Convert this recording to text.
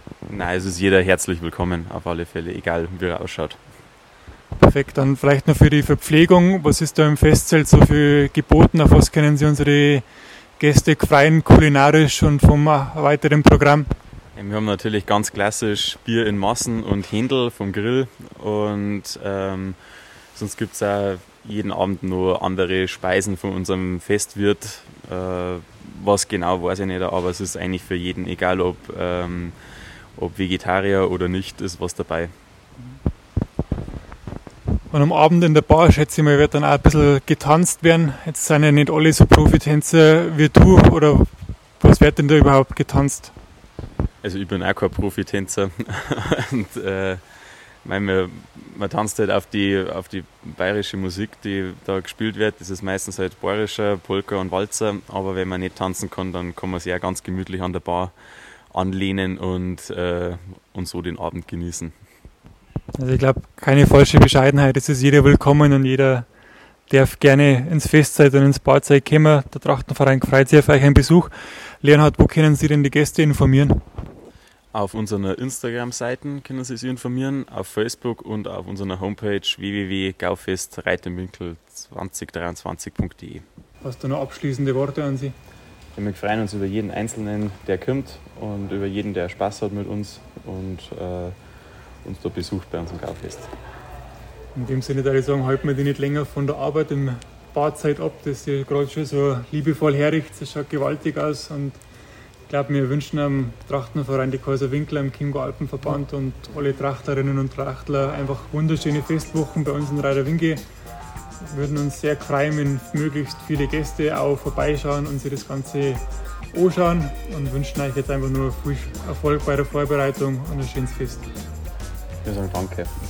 Nein, es ist jeder herzlich willkommen, auf alle Fälle, egal wie er ausschaut. Perfekt, dann vielleicht noch für die Verpflegung. Was ist da im Festzelt so für geboten? Auf was können Sie unsere Gäste freien kulinarisch und vom weiteren Programm? Wir haben natürlich ganz klassisch Bier in Massen und Händel vom Grill und ähm, sonst gibt es auch jeden Abend noch andere Speisen von unserem Festwirt. Äh, was genau weiß ich nicht, aber es ist eigentlich für jeden, egal ob, ähm, ob Vegetarier oder nicht, ist was dabei. Und am Abend in der Bar, schätze ich mal, wird dann auch ein bisschen getanzt werden. Jetzt sind ja nicht alle so Profitänzer wie du, oder was wird denn da überhaupt getanzt? Also ich bin auch kein Profitänzer. und äh, man, man tanzt halt auf die, auf die bayerische Musik, die da gespielt wird. Das ist meistens halt bayerischer, Polka und Walzer. Aber wenn man nicht tanzen kann, dann kann man sich auch ganz gemütlich an der Bar anlehnen und, äh, und so den Abend genießen. Also ich glaube, keine falsche Bescheidenheit. Es ist jeder willkommen und jeder darf gerne ins Festzeit und ins Barzeit kommen. Der Trachtenverein freut sich auf euch einen Besuch. Leonhard, wo können Sie denn die Gäste informieren? Auf unseren Instagram-Seiten können Sie sich informieren, auf Facebook und auf unserer Homepage www.gaufestreiterwinkel2023.de. Hast du noch abschließende Worte an Sie? Wir freuen uns über jeden Einzelnen, der kommt und über jeden, der Spaß hat mit uns und äh, uns da besucht bei unserem Gaufest. In dem Sinne würde ich sagen, halten wir die nicht länger von der Arbeit im Badzeit ab, das ihr gerade schon so liebevoll herrichtet. Das schaut gewaltig aus und ich glaube, wir wünschen am Trachtenverein die Kaiser Winkler im Chiemgau Alpenverband und alle Trachterinnen und Trachtler einfach wunderschöne Festwochen bei uns in Reiderwinke. Wir würden uns sehr freuen, wenn möglichst viele Gäste auch vorbeischauen und sich das Ganze anschauen und wünschen euch jetzt einfach nur viel Erfolg bei der Vorbereitung und ein schönes Fest. Wir sagen Danke.